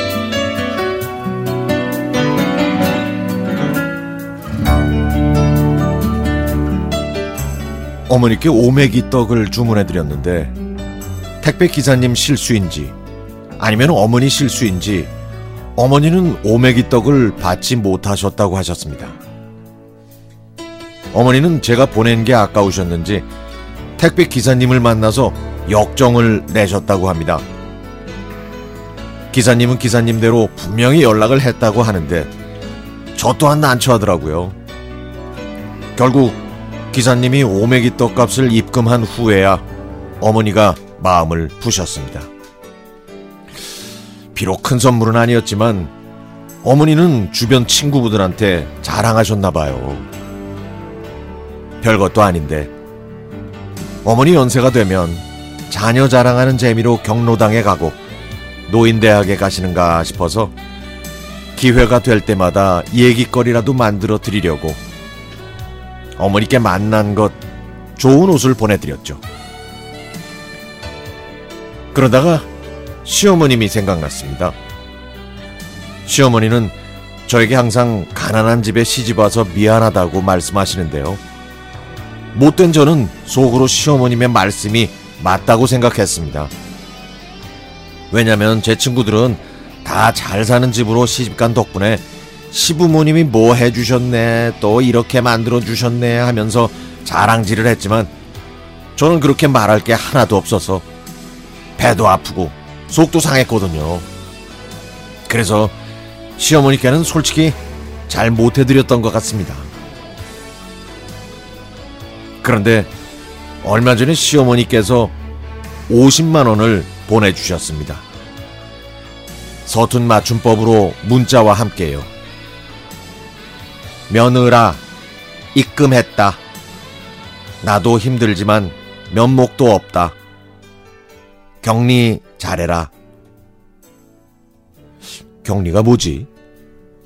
어머니께 오메기 떡을 주문해 드렸는데 택배 기사님 실수인지 아니면 어머니 실수인지 어머니는 오메기 떡을 받지 못하셨다고 하셨습니다. 어머니는 제가 보낸 게 아까우셨는지 택배 기사님을 만나서 역정을 내셨다고 합니다. 기사님은 기사님대로 분명히 연락을 했다고 하는데 저 또한 난처하더라고요. 결국 기사님이 오메기 떡값을 입금한 후에야 어머니가 마음을 푸셨습니다. 비록 큰 선물은 아니었지만 어머니는 주변 친구분들한테 자랑하셨나 봐요. 별것도 아닌데 어머니 연세가 되면 자녀 자랑하는 재미로 경로당에 가고 노인대학에 가시는가 싶어서 기회가 될 때마다 얘기거리라도 만들어 드리려고 어머니께 만난 것 좋은 옷을 보내드렸죠. 그러다가 시어머님이 생각났습니다. 시어머니는 저에게 항상 가난한 집에 시집 와서 미안하다고 말씀하시는데요. 못된 저는 속으로 시어머님의 말씀이 맞다고 생각했습니다. 왜냐면 제 친구들은 다 잘 사는 집으로 시집간 덕분에 시부모님이 뭐 해주셨네, 또 이렇게 만들어주셨네 하면서 자랑질을 했지만 저는 그렇게 말할 게 하나도 없어서 배도 아프고 속도 상했거든요. 그래서 시어머니께는 솔직히 잘 못해드렸던 것 같습니다. 그런데 얼마 전에 시어머니께서 50만 원을 보내주셨습니다. 서툰 맞춤법으로 문자와 함께요. 며느라 입금했다. 나도 힘들지만 면목도 없다. 격리 잘해라. 격리가 뭐지?